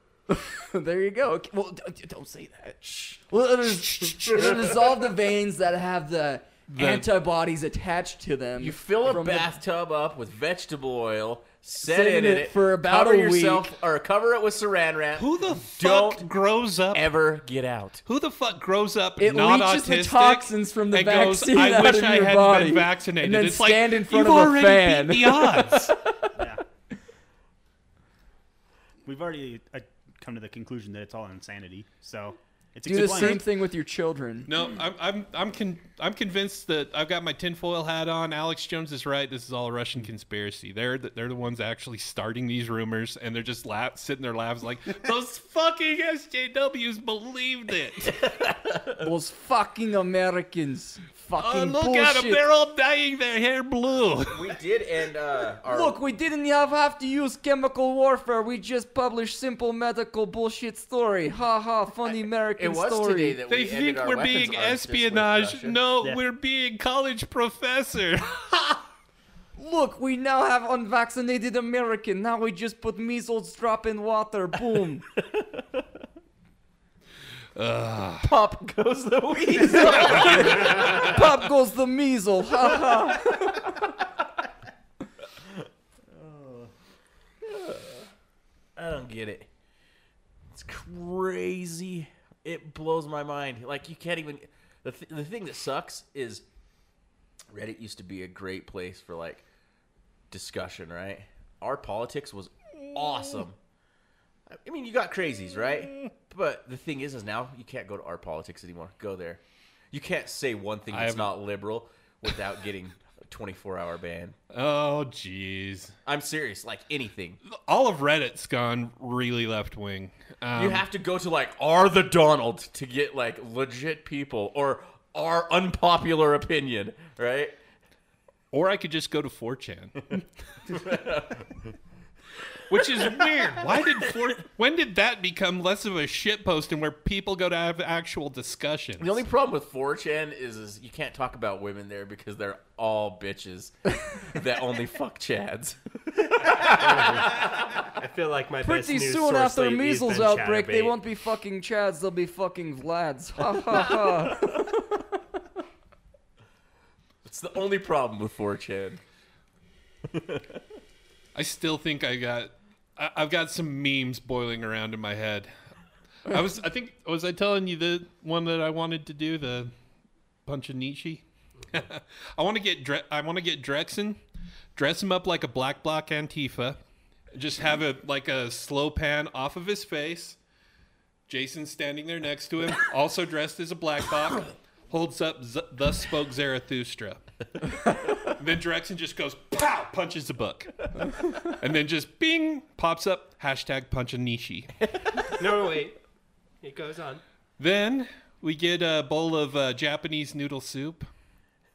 there you go. Okay, Well, d- d- don't say that. Shh. Well, it'll, it'll dissolve the veins that have the, antibodies attached to them. You fill a from the- bathtub up with vegetable oil, set it in in it it for about cover a yourself, week. or cover it with saran wrap. Who the Don't fuck grows up? ever get out? Who the fuck grows up It not leaches autistic the toxins from the and goes, vaccine I out wish of I your hadn't body," been vaccinated. and then it's stand like, in front you've of a already fan." beat the odds. Yeah. We've already uh, come to the conclusion that it's all insanity. So it's Do the explained. same thing with your children. No, I'm I'm I'm con- I'm convinced that I've got my tinfoil hat on. Alex Jones is right. This is all a Russian conspiracy. They're the, they're the ones actually starting these rumors, and they're just la- sitting in their labs like those fucking SJWs believed it. Those fucking Americans. Fucking Oh, look bullshit. at them. They're all dyeing their hair blue. We did, and uh, our, Look, we didn't have, have to use chemical warfare. We just published simple medical bullshit story. Ha ha, funny American it was story. today that They we ended think our we're weapons being arms just with espionage. No, Yeah. we're being college professor. Look, we now have unvaccinated American. Now we just put measles drop in water. Boom. Pop goes the weasel. Pop goes the measles. Ha ha. Oh. I don't get it. It's crazy. It blows my mind. Like you can't even. The th- the thing that sucks is Reddit used to be a great place for like discussion, right? Our politics was awesome. I mean, you got crazies, right? But the thing is, is now you can't go to our politics anymore. Go there. You can't say one thing that's haven't- liberal without getting a 24 hour ban. oh, jeez. I'm serious. Like anything. All of Reddit's gone really left wing. Um, You have to go to like are the Donald to get like legit people or our unpopular opinion, right? or I could just go to 4chan. Which is weird. Why did 4 when did that become less of a shit post and where people go to have actual discussions? The only problem with 4chan is, is you can't talk about women there because they're all bitches that only fuck chads. I feel like my Pretty news soon source after lately has measles been outbreak, they won't be fucking Chads. They'll be fucking Vlads. Ha ha ha. It's the only problem with 4chan. I still think I got I, I've got some memes boiling around in my head. I was I think was I telling you the one that I wanted to do the punch of Nietzsche? I want to get Dre- I want to get Drexen, dress him up like a black bloc Antifa, just have a like a slow pan off of his face. Jason standing there next to him, also dressed as a black bloc, holds up Z- "Thus spoke Zarathustra." then Drexen just goes pow, punches the book, and then just bing pops up hashtag punch a Nishi. No, wait. It goes on. Then we get a bowl of uh, Japanese noodle soup.